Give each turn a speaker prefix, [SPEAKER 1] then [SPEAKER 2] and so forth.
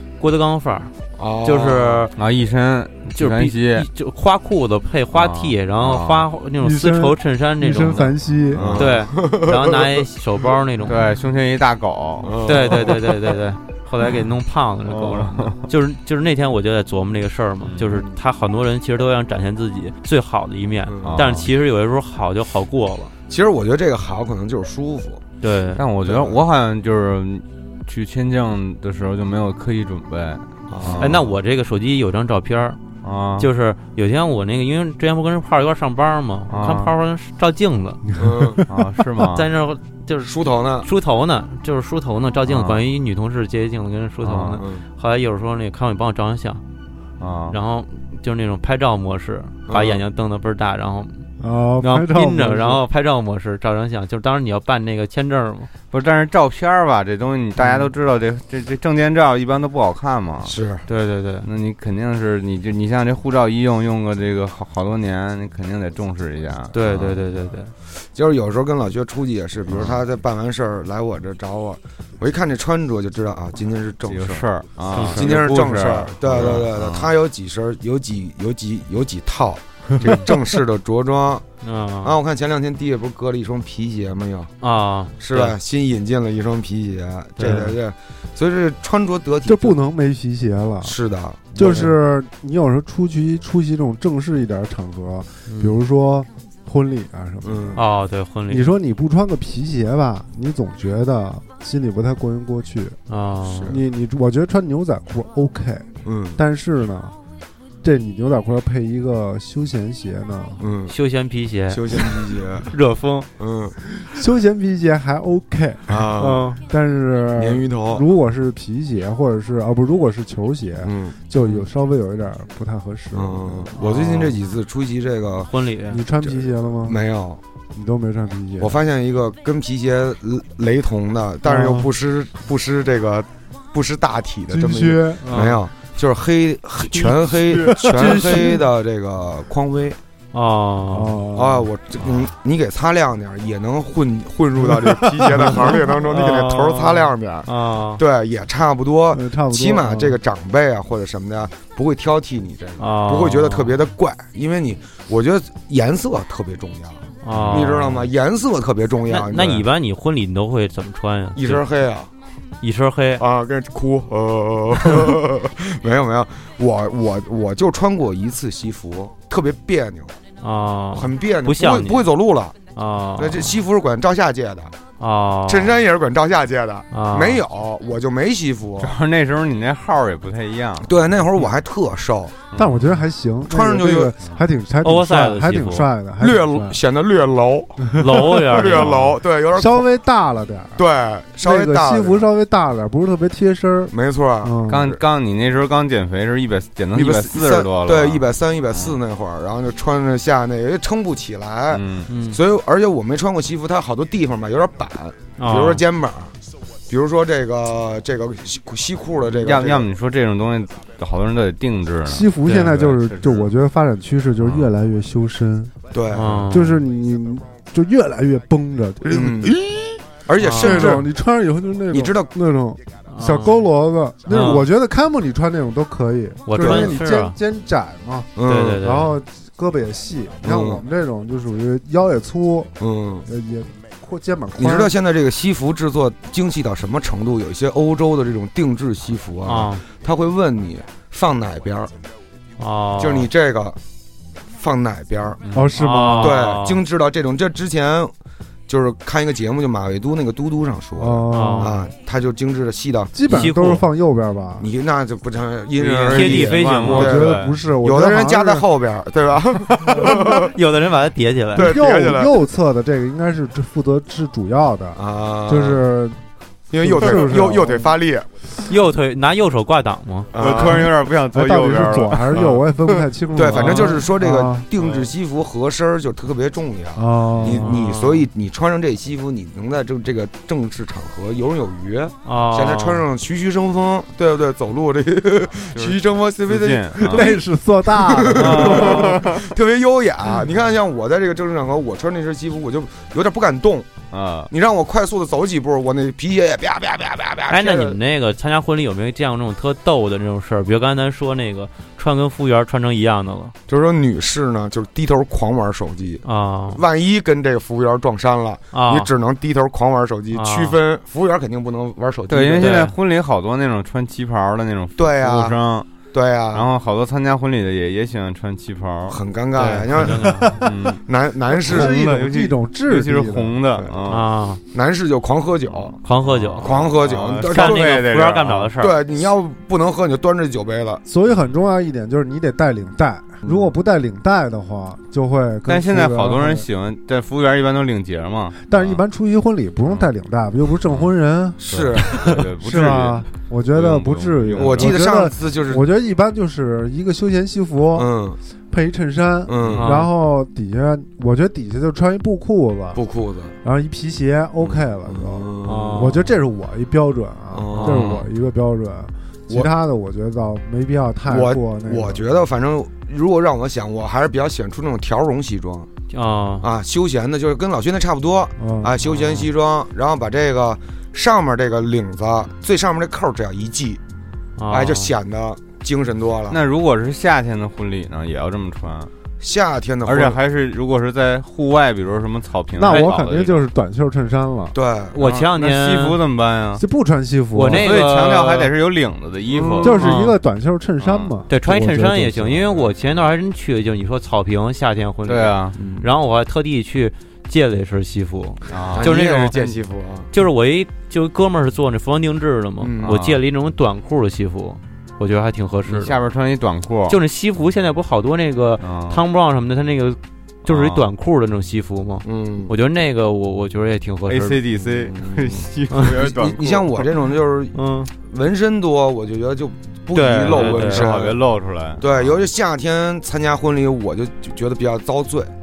[SPEAKER 1] 郭德纲范儿，
[SPEAKER 2] 哦
[SPEAKER 1] 就是
[SPEAKER 3] 然后一身
[SPEAKER 1] 就是
[SPEAKER 3] 山
[SPEAKER 1] 必
[SPEAKER 3] 西
[SPEAKER 1] 一就花裤子配花 T，、
[SPEAKER 3] 啊
[SPEAKER 1] 然后花那种丝绸衬衫那
[SPEAKER 4] 一身
[SPEAKER 1] 种的，
[SPEAKER 4] 凡西，
[SPEAKER 2] 嗯
[SPEAKER 1] 对，然后拿一手包那种，
[SPEAKER 3] 对，胸前一大狗，
[SPEAKER 2] 嗯
[SPEAKER 1] 对对对对对对。后来给弄胖了，
[SPEAKER 2] 哦
[SPEAKER 1] 这狗上，就是就是那天我就在琢磨这个事儿嘛，
[SPEAKER 3] 哦嗯
[SPEAKER 1] 就是他很多人其实都想展现自己最好的一面，
[SPEAKER 2] 嗯
[SPEAKER 3] 啊
[SPEAKER 1] 但是其实有的时候好就好过了，
[SPEAKER 2] 其实我觉得这个好可能就是舒服，
[SPEAKER 1] 对，
[SPEAKER 3] 但我觉得我好像就是去签证的时候就没有刻意准备啊
[SPEAKER 1] 哎，那我这个手机有张照片儿，
[SPEAKER 3] 啊，
[SPEAKER 1] 就是有一天我那个，因为之前不跟炮儿一块儿上班嘛，我
[SPEAKER 3] 啊
[SPEAKER 1] 看炮儿照镜子，
[SPEAKER 2] 嗯，
[SPEAKER 3] 啊是吗？
[SPEAKER 1] 在那儿就是
[SPEAKER 2] 梳头 呢，
[SPEAKER 1] 梳头呢，就是梳头呢，照镜子，
[SPEAKER 3] 啊
[SPEAKER 1] 管一女同事接一镜子跟人梳头呢。
[SPEAKER 2] 嗯，
[SPEAKER 1] 后来有时候那个康伟帮我照张相，
[SPEAKER 3] 啊，
[SPEAKER 1] 然后就是那种拍照模式，把
[SPEAKER 2] 啊
[SPEAKER 1] 眼睛瞪得倍儿大，然后
[SPEAKER 4] 啊，
[SPEAKER 1] 嗯然后
[SPEAKER 4] 拍照
[SPEAKER 1] 盯着，
[SPEAKER 4] 嘛
[SPEAKER 1] 然后拍照模式照张相，就是当时你要办那个签证嘛，
[SPEAKER 3] 不是，但是照片儿吧，这东西你大家都知道，这这这证件照一般都不好看嘛。
[SPEAKER 2] 是，
[SPEAKER 1] 对对对。
[SPEAKER 3] 那你肯定是你这你像这护照一用用个这个好好多年，你肯定得重视一下。
[SPEAKER 1] 对
[SPEAKER 3] 啊
[SPEAKER 1] 对，对对对，
[SPEAKER 2] 就是有时候跟老薛出去也是，比如他在办完事儿来我这找我，我一看这穿着就知道啊，今天是正
[SPEAKER 3] 有
[SPEAKER 2] 事儿。
[SPEAKER 3] 事儿啊，
[SPEAKER 2] 今天是正事儿
[SPEAKER 3] 有故，
[SPEAKER 2] 对对对对
[SPEAKER 3] 嗯，
[SPEAKER 2] 他有几身，有几有几有几套这个正式的着装啊！
[SPEAKER 1] 嗯
[SPEAKER 2] 我看前两天地下不是搁了一双皮鞋吗？又
[SPEAKER 1] 啊，
[SPEAKER 2] 是吧？新引进了一双皮鞋，这个
[SPEAKER 1] 对
[SPEAKER 2] 这，所以这穿着得体
[SPEAKER 4] 就不能没皮鞋 了。
[SPEAKER 2] 是的，
[SPEAKER 4] 就是你有时候出去出席这种正式一点的场合，
[SPEAKER 2] 嗯
[SPEAKER 4] 比如说婚礼啊什么的。
[SPEAKER 2] 嗯
[SPEAKER 1] 对？哦，对婚
[SPEAKER 4] 你
[SPEAKER 1] 礼
[SPEAKER 4] 说你不穿个皮鞋吧，你总觉得心里不太过意过去。
[SPEAKER 1] 啊，
[SPEAKER 2] 是
[SPEAKER 4] 你你，我觉得穿牛仔裤 OK，
[SPEAKER 2] 嗯
[SPEAKER 4] 但是呢，这你牛仔裤要配一个休闲鞋呢，
[SPEAKER 2] 嗯，
[SPEAKER 1] 休闲皮 鞋，
[SPEAKER 2] 休闲皮鞋，
[SPEAKER 1] 热风，
[SPEAKER 2] 嗯
[SPEAKER 4] 休闲皮鞋还 OK，
[SPEAKER 2] 啊，
[SPEAKER 1] 嗯，
[SPEAKER 4] 但
[SPEAKER 2] 鲶
[SPEAKER 4] 是
[SPEAKER 2] 鱼头，
[SPEAKER 4] 如果是皮鞋或者是啊不，如果是球鞋，
[SPEAKER 2] 嗯
[SPEAKER 4] 就有稍微有一点不太合适。
[SPEAKER 2] 嗯，我最近这几次出席这个
[SPEAKER 1] 婚礼
[SPEAKER 4] 你穿皮鞋了吗？
[SPEAKER 2] 没有，
[SPEAKER 4] 你都没穿皮鞋
[SPEAKER 2] 我。发现一个跟皮鞋雷同的，但是又不失不失这个不失大体的这
[SPEAKER 4] 军
[SPEAKER 2] 么一个。
[SPEAKER 4] 靴
[SPEAKER 1] 啊
[SPEAKER 2] 没有，就是黑黑全黑全黑的这个匡威
[SPEAKER 1] 哦，
[SPEAKER 2] 啊，
[SPEAKER 4] 哦
[SPEAKER 2] 我这你你给擦亮点儿，也能混混入到这个皮鞋的行列当中，你给这头儿擦亮点儿，
[SPEAKER 1] 啊
[SPEAKER 2] 对，也差不多，
[SPEAKER 4] 呃差不多，
[SPEAKER 2] 哦起码这
[SPEAKER 4] 啊
[SPEAKER 2] 个长辈啊或者什么的不会挑剔你这个。
[SPEAKER 1] 啊，
[SPEAKER 2] 不会觉得特别的怪，因为你，我觉得颜色特别重要，
[SPEAKER 1] 啊，
[SPEAKER 2] 你知道吗？颜色特别重
[SPEAKER 1] 那
[SPEAKER 2] 要。
[SPEAKER 1] 那
[SPEAKER 2] 知道
[SPEAKER 1] 你一
[SPEAKER 2] 吗
[SPEAKER 1] 般你婚礼你都会怎么穿呀？
[SPEAKER 2] 一身黑啊，
[SPEAKER 1] 一身黑，
[SPEAKER 2] 啊，跟着哭，呃，没有没有，我我我就穿过一次西服，特别别扭，
[SPEAKER 1] 啊
[SPEAKER 2] 很别扭，
[SPEAKER 1] 不像
[SPEAKER 2] 会
[SPEAKER 1] 你
[SPEAKER 2] 不会走路了。
[SPEAKER 1] 啊，
[SPEAKER 2] 对，这西服是管赵夏借的，
[SPEAKER 1] 啊，
[SPEAKER 2] 衬衫也是管赵夏借的，
[SPEAKER 1] 啊
[SPEAKER 2] 没有我就没西服
[SPEAKER 3] 主。要是那时候你那号儿也不太一样，
[SPEAKER 2] 对，那会儿我还特瘦，
[SPEAKER 4] 但我觉得还行，
[SPEAKER 2] 穿上就
[SPEAKER 4] 那
[SPEAKER 2] 有
[SPEAKER 4] 个那个还挺还挺
[SPEAKER 1] oversize
[SPEAKER 4] 帅，
[SPEAKER 1] 的
[SPEAKER 4] 还
[SPEAKER 1] 西
[SPEAKER 4] 挺
[SPEAKER 1] 服
[SPEAKER 4] 帅的，还挺
[SPEAKER 2] 略
[SPEAKER 4] 帅
[SPEAKER 2] 显得略楼，
[SPEAKER 1] 楼 哎点儿
[SPEAKER 2] 略楼，对，有点
[SPEAKER 4] 稍微大了点儿，
[SPEAKER 2] 对，稍微
[SPEAKER 4] 那个
[SPEAKER 2] 大了
[SPEAKER 4] 西服
[SPEAKER 2] 点
[SPEAKER 4] 稍微大了点儿，不是特别贴身儿。
[SPEAKER 2] 没错儿，
[SPEAKER 4] 嗯，
[SPEAKER 3] 刚刚你那时候刚减肥时候一百减到一百四十
[SPEAKER 2] 三
[SPEAKER 3] 多了，啊
[SPEAKER 2] 对，一，百三、一百四那会儿，然后就穿着下那个也撑不起来，
[SPEAKER 3] 嗯，
[SPEAKER 1] 嗯，
[SPEAKER 2] 所以而且我没穿过西服，它好多地方吧有点板，比
[SPEAKER 1] 比
[SPEAKER 2] 如说肩膀，比如说这个这个西西裤的这个，
[SPEAKER 3] 要
[SPEAKER 2] 这个
[SPEAKER 3] 要么你说这种东西，好多人都得定制呢，
[SPEAKER 4] 西服现在就
[SPEAKER 3] 对
[SPEAKER 4] 是
[SPEAKER 3] 对，
[SPEAKER 4] 就
[SPEAKER 3] 确实
[SPEAKER 4] 我觉得发展趋势就是越来越修身，
[SPEAKER 2] 对，
[SPEAKER 1] 嗯
[SPEAKER 4] 就是你就越来越绷着，
[SPEAKER 2] 嗯而且甚
[SPEAKER 4] 这
[SPEAKER 2] 至
[SPEAKER 1] 啊
[SPEAKER 4] 种你穿上以后就是那种，
[SPEAKER 2] 你知道
[SPEAKER 4] 那种
[SPEAKER 1] 嗯
[SPEAKER 4] 小佝，偻子，那种我觉得开幕你穿那种都可以，
[SPEAKER 1] 我
[SPEAKER 4] 就是因
[SPEAKER 1] 穿
[SPEAKER 4] 为你
[SPEAKER 1] 是啊
[SPEAKER 4] 肩肩窄嘛，
[SPEAKER 2] 嗯
[SPEAKER 1] 对对对
[SPEAKER 4] 然后胳膊也细，你像
[SPEAKER 2] 嗯
[SPEAKER 4] 我们这种就属于腰也粗，
[SPEAKER 2] 嗯。
[SPEAKER 4] 呃也阔肩膀宽，
[SPEAKER 2] 你知道现在这个西服制作精细到什么程度？有一些欧洲的这种定制西服啊，
[SPEAKER 1] 啊
[SPEAKER 2] 他会问你放哪边儿，
[SPEAKER 1] 哦，
[SPEAKER 2] 就是你这个放哪边儿，
[SPEAKER 4] 哦是吗？
[SPEAKER 2] 对，
[SPEAKER 1] 哦
[SPEAKER 2] 精致到这种。这之前就是看一个节目，就马未都那个嘟嘟上说
[SPEAKER 4] 哦，
[SPEAKER 2] 啊，他就精致的细到
[SPEAKER 4] 基本上都是放右边吧。
[SPEAKER 2] 你那就不成因人而
[SPEAKER 1] 贴地
[SPEAKER 2] 异。
[SPEAKER 1] 飞行
[SPEAKER 3] 嘛
[SPEAKER 4] 我觉得不
[SPEAKER 3] 对
[SPEAKER 4] 是，我
[SPEAKER 2] 有的
[SPEAKER 4] 觉得
[SPEAKER 2] 人
[SPEAKER 4] 好像
[SPEAKER 2] 夹在
[SPEAKER 4] 是
[SPEAKER 2] 后边儿，对吧？
[SPEAKER 1] 有的人把它叠起来，
[SPEAKER 2] 对叠起来
[SPEAKER 4] 右右侧的这个应该是负责是主要的，
[SPEAKER 2] 啊，
[SPEAKER 4] 就是
[SPEAKER 2] 因为右腿
[SPEAKER 4] 是啊不是
[SPEAKER 2] 右右腿发力，
[SPEAKER 1] 右腿拿右手挂挡吗？
[SPEAKER 2] 啊
[SPEAKER 3] 我突然有点不想
[SPEAKER 4] 哎
[SPEAKER 3] 坐
[SPEAKER 4] 到
[SPEAKER 3] 右
[SPEAKER 4] 底
[SPEAKER 3] 边
[SPEAKER 4] 是左
[SPEAKER 3] 了，
[SPEAKER 4] 还是右，我也分不太清楚了。
[SPEAKER 2] 对，反正就是说这个
[SPEAKER 4] 啊
[SPEAKER 2] 定制西服合身儿就特别重要。
[SPEAKER 4] 啊，
[SPEAKER 2] 你你
[SPEAKER 1] 啊
[SPEAKER 2] 所以你穿上这西服，你能在这这个正式场合游刃有余。
[SPEAKER 1] 啊，
[SPEAKER 2] 现在穿上徐徐生风，对不对？走路这 徐徐生风
[SPEAKER 3] 自
[SPEAKER 2] CVC
[SPEAKER 3] 信啊，
[SPEAKER 4] 那是做 大
[SPEAKER 1] 嗯
[SPEAKER 4] 了，
[SPEAKER 2] 特别优雅。啊你看，像我在这个正式场合，我穿那身西服，我就有点不敢动。
[SPEAKER 3] 啊，
[SPEAKER 2] 你让我快速的走几步，我那皮鞋也啪啪啪啪啪。
[SPEAKER 1] 哎，那你们那个参加婚礼有没有见过那种特逗的那种事儿？比如刚才咱说那个穿跟服务员穿成一样的了
[SPEAKER 2] 就是说女士呢，就是低头狂玩手机，
[SPEAKER 1] 啊
[SPEAKER 2] 万一跟这个服务员撞衫了，
[SPEAKER 1] 啊！
[SPEAKER 2] 你只能低头狂玩手机，
[SPEAKER 1] 啊
[SPEAKER 2] 区分服务员肯定不能玩手机。
[SPEAKER 3] 对，因为
[SPEAKER 1] 对
[SPEAKER 3] 现在婚礼好多那种穿旗袍的那种服
[SPEAKER 2] 对呀
[SPEAKER 3] 务生，
[SPEAKER 2] 对呀、
[SPEAKER 3] 然后好多参加婚礼的也也喜欢穿旗袍，
[SPEAKER 2] 很尴尬呀。
[SPEAKER 1] 对
[SPEAKER 2] 你看
[SPEAKER 1] 真的
[SPEAKER 3] 嗯，
[SPEAKER 2] 男男
[SPEAKER 4] 这
[SPEAKER 2] 士
[SPEAKER 4] 是一
[SPEAKER 3] 红的尤
[SPEAKER 4] 种
[SPEAKER 3] 其
[SPEAKER 4] 一种质
[SPEAKER 3] 尤
[SPEAKER 4] 地
[SPEAKER 3] 其
[SPEAKER 4] 的
[SPEAKER 3] 是红的啊，
[SPEAKER 1] 啊，
[SPEAKER 2] 男士就狂喝酒，
[SPEAKER 1] 狂喝酒，
[SPEAKER 2] 狂喝酒
[SPEAKER 3] 啊
[SPEAKER 2] 对
[SPEAKER 1] 干哦那
[SPEAKER 3] 对
[SPEAKER 1] 个啊
[SPEAKER 3] 对
[SPEAKER 1] 服务员干不了的
[SPEAKER 4] 哦
[SPEAKER 1] 事儿。
[SPEAKER 2] 对，你要不能喝，你就端着酒杯了。
[SPEAKER 4] 所以很重要一点就是你得带领带，如果不带领带的话，就会跟
[SPEAKER 3] 但现在
[SPEAKER 4] 服务员
[SPEAKER 3] 好多人
[SPEAKER 4] 会，
[SPEAKER 3] 喜欢，但服务员一般都领结嘛，啊
[SPEAKER 4] 但是一般出席婚礼不用带领带，又不是证婚人，
[SPEAKER 2] 是
[SPEAKER 3] 对对，不至
[SPEAKER 4] 是啊
[SPEAKER 3] 于。
[SPEAKER 4] 吧？我觉
[SPEAKER 2] 嗯
[SPEAKER 4] 得不至于。
[SPEAKER 3] 不用不用
[SPEAKER 2] 我
[SPEAKER 4] 我
[SPEAKER 2] 记得
[SPEAKER 4] 觉
[SPEAKER 2] 上次就是，
[SPEAKER 4] 我觉得一般就是一个休闲西服
[SPEAKER 2] 嗯
[SPEAKER 4] 配一衬衫，
[SPEAKER 2] 嗯，
[SPEAKER 1] 啊
[SPEAKER 4] 然后底下我觉得底下就穿一布裤子，
[SPEAKER 2] 布裤子
[SPEAKER 4] 然后一皮鞋，OK 了就。
[SPEAKER 2] 嗯
[SPEAKER 1] 哦
[SPEAKER 4] 我觉得这是我一标准啊，
[SPEAKER 2] 哦
[SPEAKER 4] 这是我一个标准。其他的我觉得倒没必要太过那个。
[SPEAKER 2] 我觉得，反正如果让我想，我还是比较喜欢出那种条绒西装
[SPEAKER 1] 啊
[SPEAKER 2] 啊，休闲的，就是跟老薛那差不多
[SPEAKER 4] 嗯
[SPEAKER 2] 啊，休闲西装，然后把这个上面这个领子最上面这扣只要一系，
[SPEAKER 4] 哦
[SPEAKER 1] 啊
[SPEAKER 2] 哎，就显得精神多了。
[SPEAKER 3] 那如果是夏天的婚礼呢，也要这么穿，
[SPEAKER 2] 夏天的婚
[SPEAKER 3] 而
[SPEAKER 2] 礼，
[SPEAKER 3] 且还是如果是在户外，比如说什么草坪，
[SPEAKER 4] 那我肯定就是短袖衬衫了，
[SPEAKER 2] 对，
[SPEAKER 1] 我前两天
[SPEAKER 3] 那西服怎么办呀？
[SPEAKER 4] 就不穿西服。
[SPEAKER 1] 我那
[SPEAKER 3] 所以
[SPEAKER 1] 个
[SPEAKER 3] 强调还得是有领子的衣服，
[SPEAKER 1] 嗯
[SPEAKER 4] 就是一个短袖衬衫嘛，
[SPEAKER 1] 啊对穿一衬衫也行，
[SPEAKER 4] 我觉得就
[SPEAKER 1] 因为我前一段还真去，就你说草坪夏天婚礼，
[SPEAKER 3] 对，啊，
[SPEAKER 2] 嗯
[SPEAKER 1] 然后我还特地去借了一身西服，
[SPEAKER 3] 啊
[SPEAKER 1] 就是那
[SPEAKER 2] 你也
[SPEAKER 1] 种
[SPEAKER 2] 是见西服啊，
[SPEAKER 1] 就是我一就哥们儿是做那服装定制的嘛，
[SPEAKER 2] 嗯
[SPEAKER 1] 我借了一种短裤的西服，我觉得还挺合适
[SPEAKER 3] 嗯你
[SPEAKER 1] 的。
[SPEAKER 3] 下边穿一短裤，
[SPEAKER 1] 就是西服现在不好多那个
[SPEAKER 3] 啊
[SPEAKER 1] Tom Brown 什么的，他那个就是一
[SPEAKER 3] 啊
[SPEAKER 1] 短裤的那种西服嘛，
[SPEAKER 2] 嗯，
[SPEAKER 1] 我觉得那个我我觉得也挺合
[SPEAKER 3] A
[SPEAKER 1] 适的。
[SPEAKER 3] C D C
[SPEAKER 2] 嗯
[SPEAKER 3] 西服有点短
[SPEAKER 2] 你你像我这种就是
[SPEAKER 1] 嗯，
[SPEAKER 2] 纹身多，我就觉得就不宜
[SPEAKER 3] 对
[SPEAKER 2] 露
[SPEAKER 3] 对对
[SPEAKER 2] 纹
[SPEAKER 3] 最好别
[SPEAKER 2] 身。
[SPEAKER 3] 露出来。
[SPEAKER 2] 对，尤其夏天参加婚礼，我就觉得比较遭罪